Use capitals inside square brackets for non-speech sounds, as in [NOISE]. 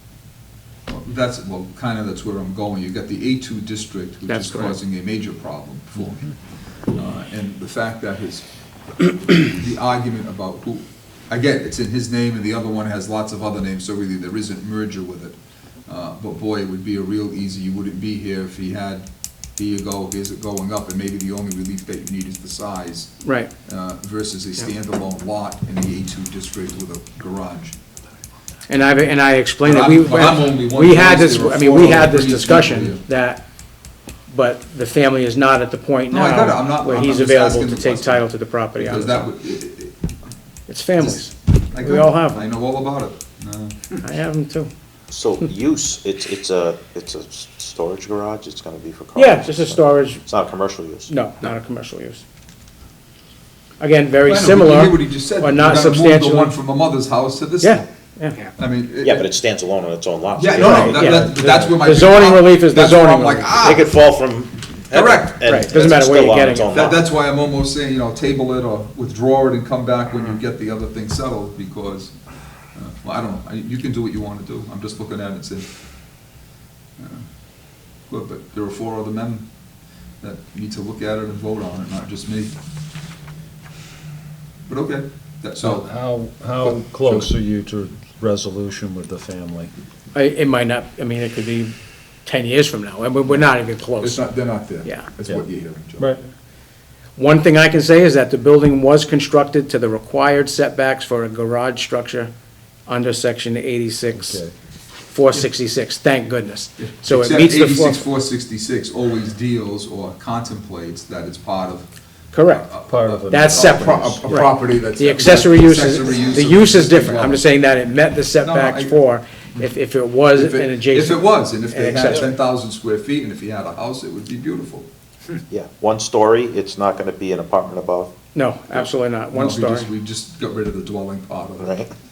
That's, well, kind of that's where I'm going. You've got the A2 district, which That's is correct. Mm-hmm. causing a major problem for me. Uh, And the fact that his, [COUGHS] the argument about who, again, it's in his name and the other one has lots of other names, so really there isn't merger with it. Uh, But boy, it would be a real easy, you wouldn't be here if he had, here you go, here's it going up, and maybe the only relief that you need is the size Right. uh, versus a standalone lot in the A2 district with a garage. And I, and I explained that But we, I'm- but I'm only one we had place, this, there were I mean, we four had this other people discussion here. that, but the family is not at the point No, I got it. I'm now not- where I'm he's just available asking to the take question. title to the property. on Because his that own. would, it- it- it- It's families. I We got all it. have I them. know all about it. No. I have them too. So use, it's, it's a, it's a s- storage garage, it's gonna be for cars? Yeah, just a storage, It's not a commercial use? no, not a commercial use. Again, very Well, I know, but similar, You hear what he just said, but you're not gonna move the one substantial. from a mother's house to this Yeah, one. yeah. I mean. it- Yeah, but it stands alone on its own lot. so Yeah, they no, no, don't- Right, that- yeah. that- that's where my. The big zoning problem- relief is the that's where zoning I'm like, relief. ah, They could fall from heaven. Correct. and Right, doesn't matter it's where still you're on getting its it. own that, lot. that's why I'm almost saying, you know, table it or withdraw it and come back when you get the other thing settled, because, uh, well, I don't know, I- you can do what you wanna do, I'm just looking at it and saying. uh, Good, but there are four other men that need to look at it and vote on it, not just me. But okay, that, so, So how, how close are you to resolution with the family? I- It might not, I mean, it could be ten years from now, and we're not even it's close. not, they're not there. Yeah. That's what you're hearing, Joe. One thing I can say is that the building was constructed to the required setbacks for a garage structure under section eighty-six, Okay. four sixty-six, thank goodness. So it Except meets the eighty-six, four, four sixty-six always deals or contemplates that it's part of. correct. a- Part of a- it. That's uh, a separate. pro- A a Right. property that's. The accessory use accessory is, the of use is existing different, I'm dwelling. just saying that it met the setbacks I- for, if, if it was If it- an adjacent. If it was, and if they an had accessory. ten thousand square feet, and if he had a house, it would be beautiful. Yeah, one story, it's not gonna be an apartment above, No, absolutely not, one No, we just- story. We just got rid of the dwelling part of it. right?